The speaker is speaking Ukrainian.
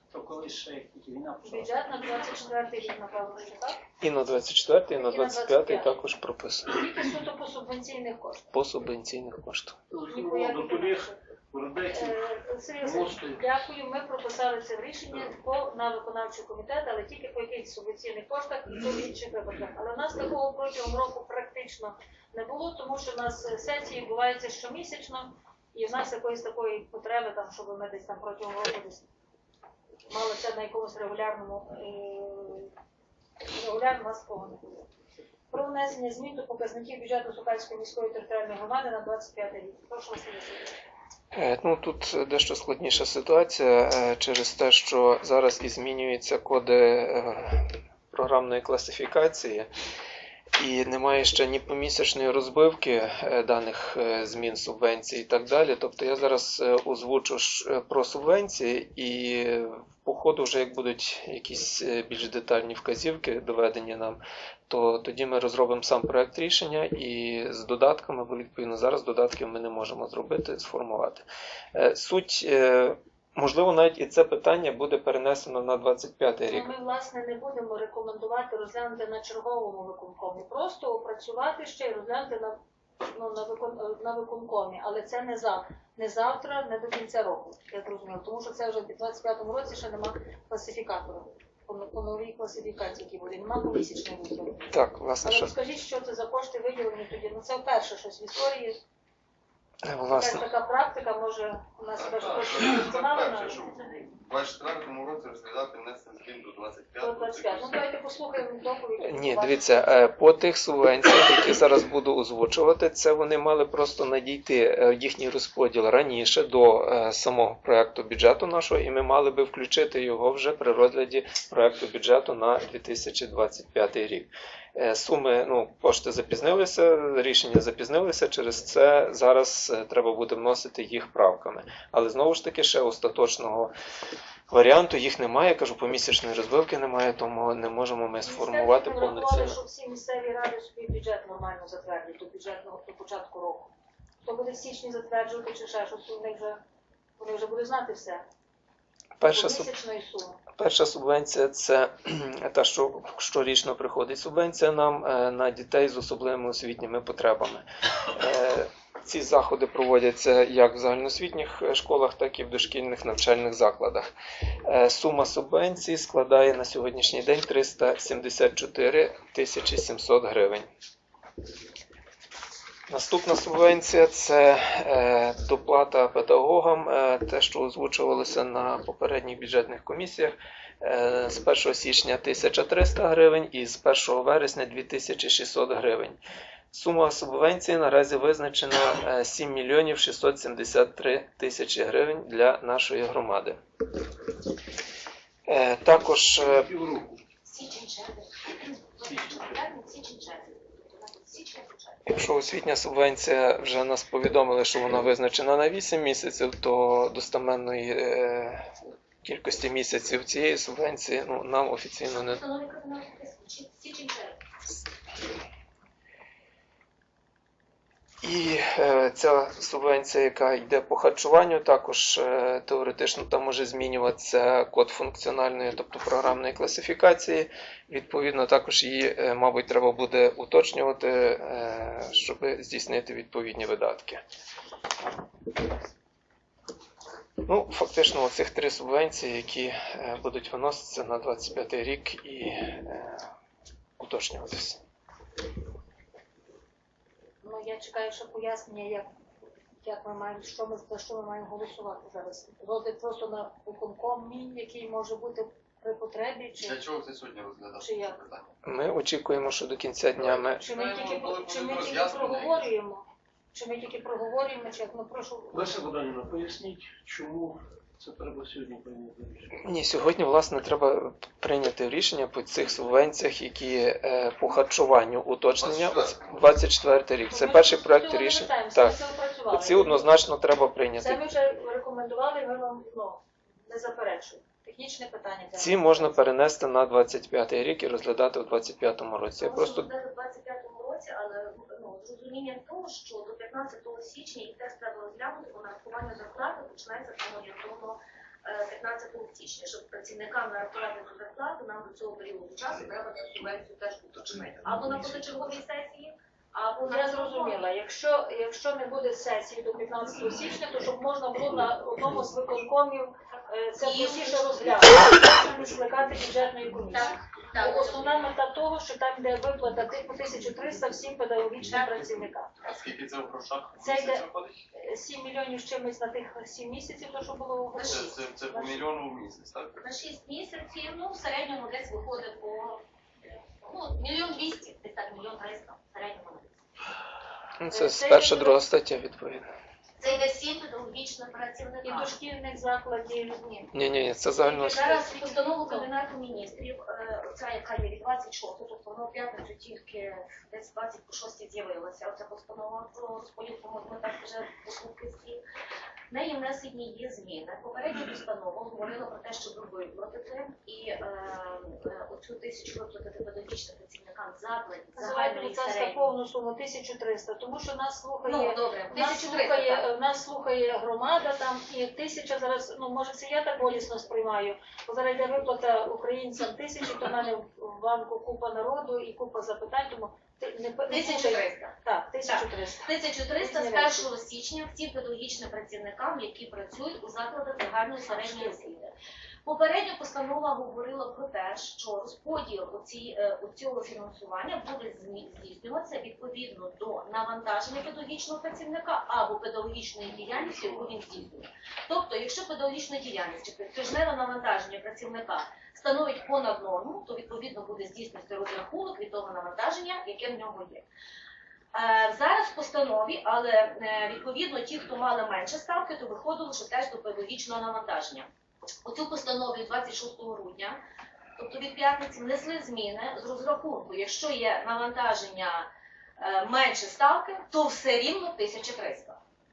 То коли ще війна. Бюджет на 24-й рік, напевно, що так? І на 24, і на І на 25 25. також прописано. Тільки суто по субвенційних коштах. По субвенційних коштах. Ну, Городець. Е, Васильович, дякую. Ми прописали це в рішенні по на виконавчий комітет, але тільки по якихось субвенційних коштах і в інших випадках. Але в нас такого протягом року практично не було, тому що в нас е, сесії відбуваються щомісячно, і нас якоїсь такої потреби, там, щоб ми десь там протягом року десь мали це на якомусь регулярному е, регулярно такого не було. Про внесення змін до показників бюджету Сукальської міської територіальної громади на 25 рік. Прошу вас, Е, Ну тут дещо складніша ситуація е, через те, що зараз і змінюються коди е, програмної класифікації, і немає ще ні помісячної розбивки е, даних е, змін субвенцій і так далі. Тобто я зараз е, озвучу про субвенції, і по ходу, вже як будуть якісь більш детальні вказівки доведені нам, то тоді ми розробимо сам проект рішення і з додатками, бо відповідно зараз додатків ми не можемо зробити, сформувати. Суть, можливо, навіть і це питання буде перенесено на 25 рік. Ну, Ми, власне, не будемо рекомендувати розглянути на черговому виконкомі. Просто опрацювати ще і розглянути на, ну, на, викон, на виконкомі. Але це не, за, не завтра, не до кінця року, я зрозуміла. Тому що це вже в 25-му році ще нема класифікатора. По, по новій класифікації, які буде. Нема помісячної виставки. Так, власне, Але що скажіть, що це за кошти виділені тоді? Ну це вперше щось в історії. Власне. така практика, може, у нас теж так. трошки Це недосконала. перше, що в 24-му році розглядати внесення змін до 25 До 25. Ну давайте послухаємо доповідь. Ні, дивіться, е, по тих субвенціях, які зараз буду озвучувати, це вони мали просто надійти е, їхній розподіл раніше до е, самого проекту бюджету нашого, і ми мали би включити його вже при розгляді проекту бюджету на 2025 рік. Е, Суми, ну, кошти запізнилися, рішення запізнилися, через це зараз е, треба буде вносити їх правками. Але знову ж таки, ще остаточного варіанту їх немає. Кажу, помісячної розбивки немає, тому не можемо ми сформувати повноцінно. що всі місцеві ради собі бюджет нормально затвердять до бюджетного до початку року. Хто буде в січні затверджувати чи ще щось, вони вже вони вже будуть знати все. Перша, суб- перша субвенція це та, що щорічно приходить субвенція нам е, на дітей з особливими освітніми потребами. Е, ці заходи проводяться як в загальноосвітніх е, школах, так і в дошкільних навчальних закладах. Сума субвенції складає на сьогоднішній день 374 тисячі 700 гривень. Наступна субвенція це е, доплата педагогам, е, те, що озвучувалося на попередніх бюджетних комісіях. Е, з 1 січня 1300 гривень і з 1 вересня 2600 гривень. Сума субвенції наразі визначена е, 7 мільйонів 673 тисячі гривень для нашої громади. Також Якщо освітня субвенція вже нас повідомили, що вона визначена на 8 місяців, то достеменної е, кількості місяців цієї субвенції ну, нам офіційно не І е, ця субвенція, яка йде по харчуванню, також е, теоретично там може змінюватися код функціональної, тобто програмної класифікації. Відповідно, також її, е, мабуть, треба буде уточнювати, щоб здійснити відповідні видатки. Ну, фактично, оцих три субвенції, які будуть виноситися на 25 рік і уточнюватися. Ну, я чекаю ще пояснення, як, як ми маємо, що ми, за що ми маємо голосувати зараз. Згодити просто на виконкомі, який може бути при потребі, Для чи, чого це сьогодні розглядати Чи як? питання? Ми очікуємо, що до кінця дня ми чи ми тільки, чи ми тільки проговорюємо, чи ми тільки проговорюємо, чи як, ну прошу. Леся Богданівна, поясніть, чому це треба сьогодні прийняти рішення. ні, сьогодні власне треба прийняти рішення по цих субвенціях, які е, по харчуванню уточнення. 24 рік. Це Ми перший проект рішення. Так, це ці однозначно треба Це прийняти. ми вже рекомендували, і ми вам ну, не заперечуємо. Технічне питання. це. Ці можна перенести на 25 рік і розглядати у 25 році. Я просто в 25-му році, але ну, з розумінням того, що до 15 січня їх теж треба розглянути, бо нарахування зарплати почнеться там орієнтовно е, 15 січня. Щоб працівникам нарахувати цю зарплату, нам до цього періоду часу треба цю субвенцію теж уточнити. Або на позачерговій сесії, або на Я зрозуміла, якщо, якщо не буде сесії до 15 січня, то щоб можна було на одному з виконкомів е, це простіше розглянути, не скликати бюджетної комісії. Так. Основна мета того, що там йде виплата тих по 1300 всім педагогічним Так. працівникам. А скільки це в грошах? Це йде- виходить? Е, 7 мільйонів з чимось на тих 7 місяців, то що було На оголошено. Це, це, це по мільйону в місяць, так? На 6 місяців, ну, в середньому десь виходить по ну, мільйон двісті, десь так, мільйон триста, в середньому. ну, це з перша друга стаття відповідно. Це йде всім педагогічним І працівникам. дошкільних закладів. Ні. Ні, ні, це загально. Зараз постанову Кабінету міністрів, е, оця яка є від 26, тобто вона в п'ятницю тільки десь 26 з'явилася. Оця постанова про розподіл, ми так вже послухи всі. В неї внесені є зміни. Попередня постанова говорила про те, щоб виплатити і е, е, оцю тисячу виплатити педагогічним працівникам закладів Називайте, загальної будь ласка, середньої. повну суму 1300, тому що нас слухає Ну, добре, Нас 1300. слухає, нас слухає громада там і тисяча зараз, ну може це я так болісно сприймаю, бо зараз йде виплата українцям тисячі, то в мене в банку купа народу і купа запитань, тому не пе- не 1300. Так, 1300. 1300 з 1 січня всім педагогічним працівникам, які працюють у закладах загальної середньої освіти. Попередня постанова говорила про те, що розподіл оці, е, оцього фінансування буде здійснюватися відповідно до навантаження педагогічного працівника або педагогічної діяльності, яку він здійснює. Тобто, якщо педагогічна діяльність чи тижневе навантаження працівника становить понад норму, то відповідно буде здійснюватися розрахунок від того навантаження, яке в нього є. Е, Зараз в постанові, але е, відповідно ті, хто мали менше ставки, то виходило, що теж до педагогічного навантаження. Оцю постанову від 26 грудня, тобто від п'ятниці, внесли зміни з розрахунку. Якщо є навантаження е, менше ставки, то все рівно 1300.